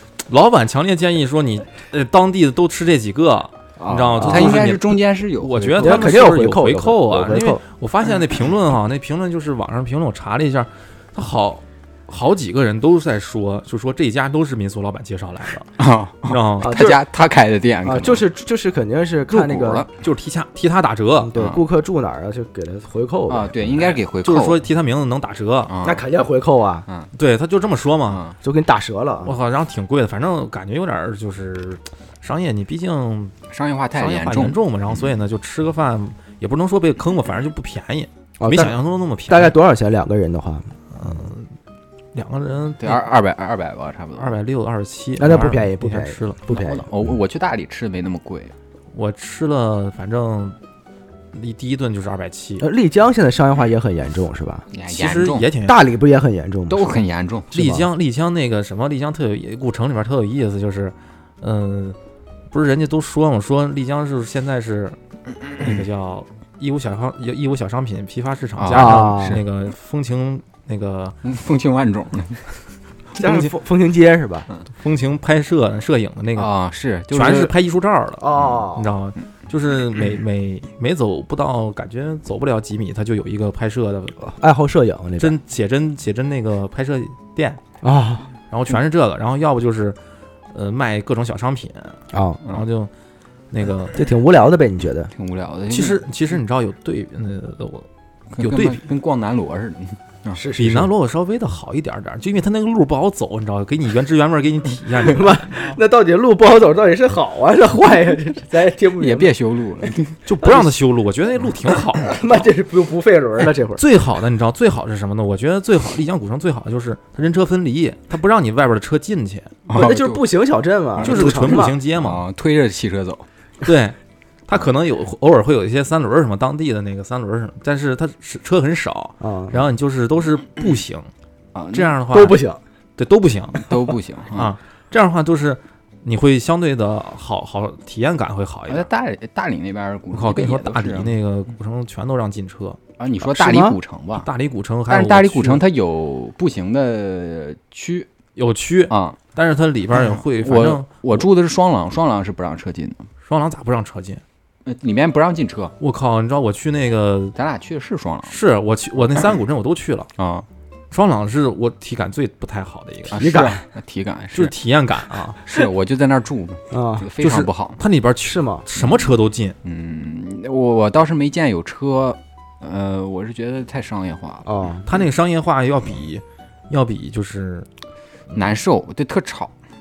老板强烈建议说你呃当地的都吃这几个，你知道吗？啊它就应是该你是中间是有回扣，我觉得我觉他得们肯是定有有回扣回扣啊有，回因为扣我发现那评论哈，那评论就是网上评论，我查了一下，他好好几个人都在说，就说这家都是民宿老板介绍来的，啊，你知道吗？啊， 他就是家他开的店啊，就是就是肯定是看那入股个了就是提价提他打折嗯，对啊顾客住哪儿啊，就给他回扣啊，呗。对，应该是给回扣，哎就是说提他名字能打折，啊，那肯定回扣啊，对，他就这么说嘛。啊，就给你打折了啊。我靠，然后挺贵的，反正感觉有点儿就是商业，你毕竟商业化太商业严化重嗯严，重嘛，然后所以呢，就吃个饭也不能说被坑吧，反正就不便宜，啊没大想象中那么便宜。大概多少钱两个人的话？两个人对，二二百二百吧，差不多。二百六、二十七，那那不便宜220不便宜那天吃了，不便宜我我去大理吃的没那么贵，我吃了，反正一第一顿就是二百七，呃，丽江现在商业化也很严重，是吧？也其严实重也挺。大理不嗯也很严重吗？都很严重。 是吧丽江，丽江那个什么，丽江特有古城里面特有意思，就是，嗯、不是人家都说嘛，说丽江是现在是那个叫义乌小商义乌小商品批发市场，啊加上啊那个风情那个风情万种加上风风情街是吧？风情拍摄摄影的那个，啊，是就全是拍艺术照的，哦你知道吗？就是每每每走不到，感觉走不了几米，它就有一个拍摄的爱好摄影那边真写真写真那个拍摄店，啊然后全是这个，然后要不就是呃卖各种小商品，啊，然后就那个这挺无聊的呗？你觉得？挺无嗯聊的。其实其实你知道有对呃我跟有对比，跟逛南锣似的。啊是比南锣我稍微的好一点点儿，就因为它那个路不好走，你知道，给你原汁原味儿给你体验。你知道吗那到底路不好走，到底是好啊是坏呀？这咱也听不 也别修路 了，就不让他修路，我觉得那路挺好的。他妈这是不不费轮了，这 会儿最好的你知道最好是什么呢？我觉得最好丽江古城最好的就是它人车分离，它不让你外边的车进去，不那哦就是步行小镇嘛，就是赌个城纯步嘛行街嘛。啊，推着汽车走，对，它可能有偶尔会有一些三轮儿什么当地的那个三轮儿什么，但是它是车很少，啊，然后你就是都是步行，啊，这样的话都不行嗯对都不行都不行啊。 啊，这样的话就是你会相对的好好体验感会好一在点。大理大理那边儿古哎我城，靠，跟你说，哎也都大理是那个古城全都让进车，啊，你说是吗大理古城吧，大理古城还但有是大理古我去城它有步行的区有区，啊。但是它里边儿也会，反正我我住的是双廊，双廊是不让车进的，双廊咋不让车进？呃，里面不让进车。我靠，你知道我去那个咱俩去的是双是我去我那三个古镇我都去了，廊啊双廊是我体感最不太好的一个，啊，体是感啊体感就是是体验感啊，是，我就在那儿住，啊，非就是常不好。它里边儿去是吗？什么车都进，嗯，我我倒是没见有车，呃，我是觉得太商业化了，啊，它那个商业化要比要比就是啊难受，对，特吵，